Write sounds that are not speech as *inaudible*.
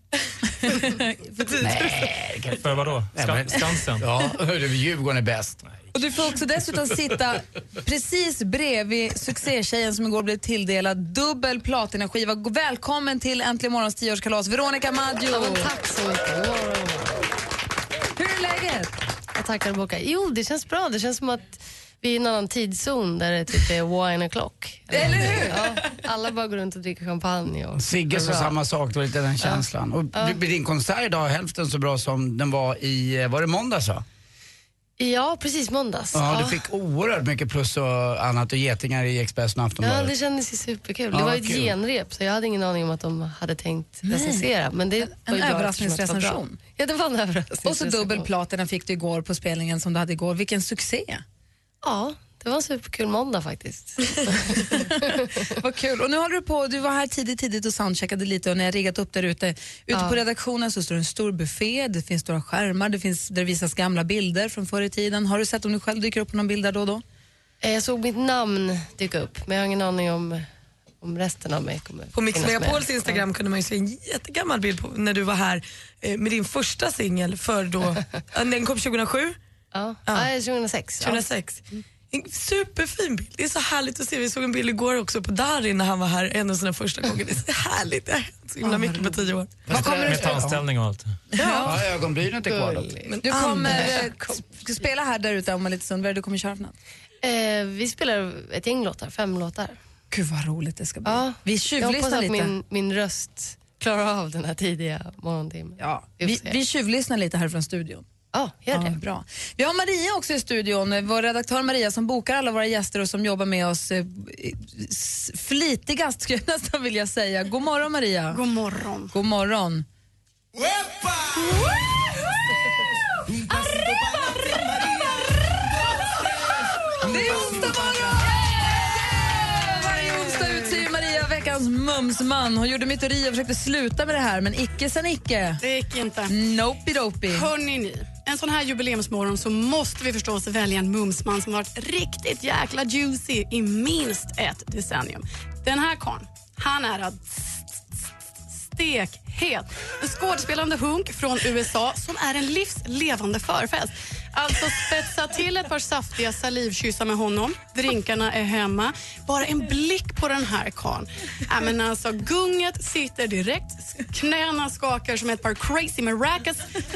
För vadå? Nej, men- Skansen? Ja, hörru, Djurgården är bäst. Och du får också dessutom sitta precis bredvid succétjejen som igår blev tilldelad dubbel platinaskiva. Välkommen till Äntligen morgons 10-årskalas, Veronica Maggio! Tack så mycket. Hur är läget? Jag tackar och bockar. Jo, det känns bra. Det känns som att vi är i en annan tidszon där det typ är wine o'clock. Eller hur? Ja, alla bara går runt och dricker champagne. Och Sigge sa Bra. samma sak, det var lite den känslan. Och Ja. blir din konsert idag hälften så bra som den var i, eh, var det måndags va? Ja, precis måndags. Ja, du fick oerhört mycket plus och annat och getingar i Expressen och Ja, det Aftonbladet. kändes ju superkul. Ja, det var vad ett kul. genrep, så jag hade ingen aning om att de hade tänkt Nej. recensera. Men det en var ju bra eftersom att det var bra. överraskningsrecension. Ja, det var en överraskningsrecension. Och så dubbel platina fick du igår på spelningen som du hade igår. Vilken succé! Ja, det var en superkul måndag faktiskt. *laughs* Vad kul. Och nu håller du på, du var här tidigt, tidigt och soundcheckade lite och när jag riggat upp där ute, ute Ja. på redaktionen så står det en stor buffé, det finns stora skärmar, det finns, där det visas gamla bilder från förr i tiden. Har du sett om du själv dyker upp på någon bild där då och då? Eh, Jag såg mitt namn dyka upp, men jag har ingen aning om, om resten av mig kommer På Mix finnas med. Megapols Instagram kunde man ju se en jättegammal bild på när du var här eh, med din första singel *laughs* för då, ja, den kom 2007? Ja, 2006. ja. Mm. 2006. En superfin bild. Det är så härligt att se. Vi såg en bild igår också på Darin när han var här en av sina första gånger. Det är så härligt. Det har hänt så himla mycket på tio år. Vad kommer Med tandställning och allt. Ja, ögonbrynet är kvar dock. Du kommer eh, sk- spela här där ute om en liten stund. Vad är det du kommer köra för något? Eh, vi spelar ett gäng låtar, fem låtar. Gud vad roligt det ska bli. Ja, Vi jag hoppas tjuvlyssnar att lite. Min, min röst klarar av den här tidiga morgontimmen. Ja, Vi, vi tjuvlyssnar lite här från studion. Ja, gör det. bra. Vi har Maria också i studion, eh, vår redaktör Maria som bokar alla våra gäster och som jobbar med oss eh, s- flitigast skulle jag *laughs* nästan vilja säga. God morgon Maria. God morgon. God morgon. Det är onsdag morgon! Varje onsdag utser Maria veckans mumsman. Hon gjorde myteri och försökte sluta med det här, men icke sen icke. Det gick inte. Nope-dopey. Hörrni ni, en sån här jubileumsmorgon så måste vi förstås välja en mumsman som varit riktigt jäkla juicy i minst ett decennium. Den här karln, han är att stekhet. En skådespelande hunk från USA som är en livslevande förfest. Alltså spetsa till ett par saftiga salivkyssar med honom. Drinkarna är hemma. Bara en blick på den här karln. Ja, men alltså, gunget sitter direkt. Knäna skakar som ett par crazy maracas.